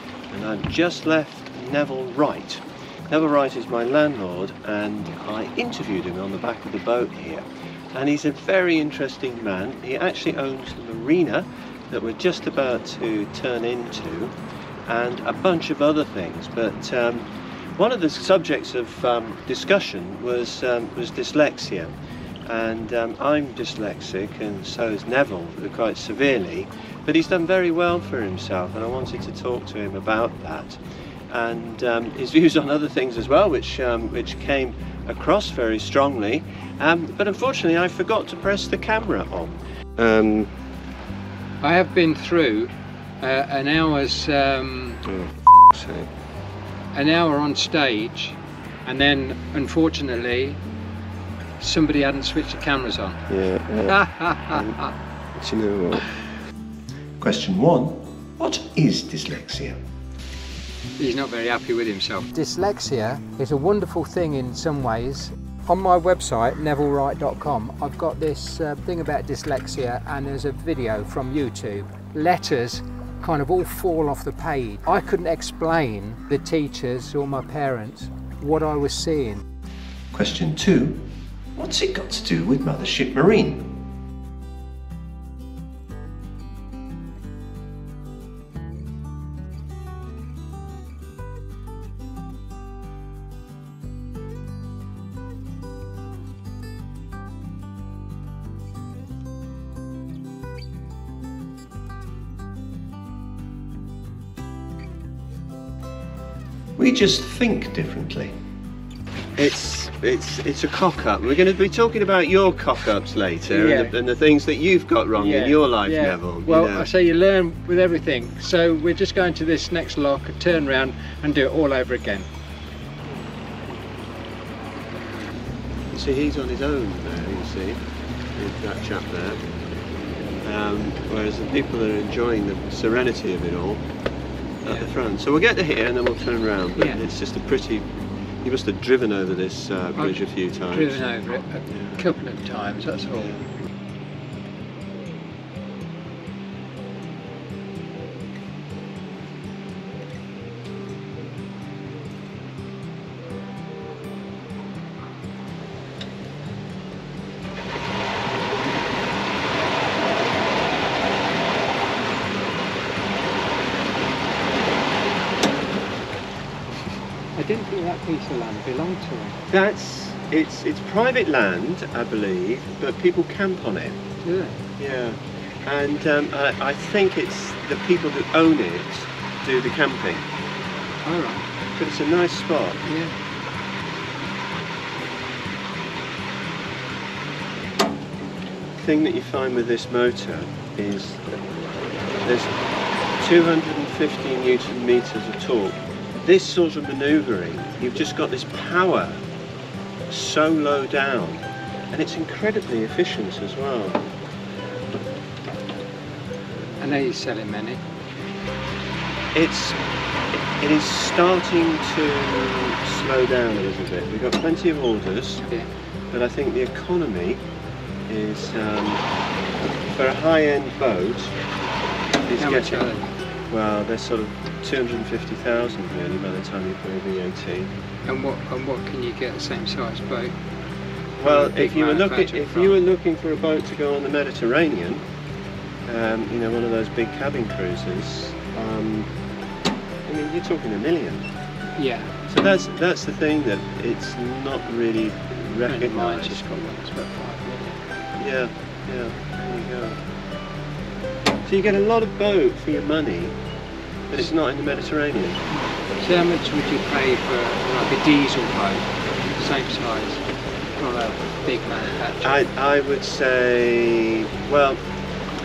and I've just left Neville Wright. Neville Wright is my landlord and I interviewed him on the back of the boat here. And he's a very interesting man. He actually owns the marina that we're just about to turn into and a bunch of other things. But um, one of the subjects of um, discussion was, um, was dyslexia and um, I'm dyslexic and so is Neville quite severely but he's done very well for himself and I wanted to talk to him about that and um, his views on other things as well which um, which came across very strongly um, but unfortunately I forgot to press the camera on um, I have been through uh, an hour's um, oh, an hour on stage and then unfortunately somebody hadn't switched the cameras on. Yeah. Do you know what? Question one What is dyslexia? He's not very happy with himself. Dyslexia is a wonderful thing in some ways. On my website, nevillewright.com, I've got this uh, thing about dyslexia and there's a video from YouTube. Letters kind of all fall off the page. I couldn't explain the teachers or my parents what I was seeing. Question two What's it got to do with Mothership Marine? We just think differently. It's it's it's a cock up. We're going to be talking about your cock ups later Yeah. and, the, and the things that you've got wrong in your life, yeah. Neville. you Well, know. I say you learn with everything. So we're just going to this next lock, turn round and do it all over again. See, he's on his own there, you see, with that chap there. Um, whereas the people are enjoying the serenity of it all at Yeah. the front. So we'll get to here and then we'll turn around. But Yeah. it's just a pretty. You must have driven over this uh, bridge a few times. Driven over it a couple of times, that's all. Think that piece of land belonged to him. That's it's it's private land, I believe, but people camp on it. They? Yeah, and um, I, I think it's the people that own it do the camping. All right. But it's a nice spot. Yeah. thing that you find with this motor is that there's 250 newton meters of torque. This sort of manoeuvring, you've just got this power so low down, and it's incredibly efficient as well. I know you're selling many. It's it is starting to slow down a little bit. We've got plenty of orders, Yeah. but I think the economy is um, for a high-end boat is How much getting well. They're sort of 250,000 really by the time you pay VAT. And what and what can you get the same size boat? Well, if you were looking if from? you were looking for a boat to go on the Mediterranean, um, you know, one of those big cabin cruisers. Um, I mean, you're talking a million. Yeah. So that's that's the thing that it's not really Friend of mine's recognised. just got one that's about five million. Yeah, yeah. There you go. So you get a lot of boat for your money, but it's not in the Mediterranean. So how much would you pay for like a diesel boat, same size, from a big manufacturer? I I would say, well,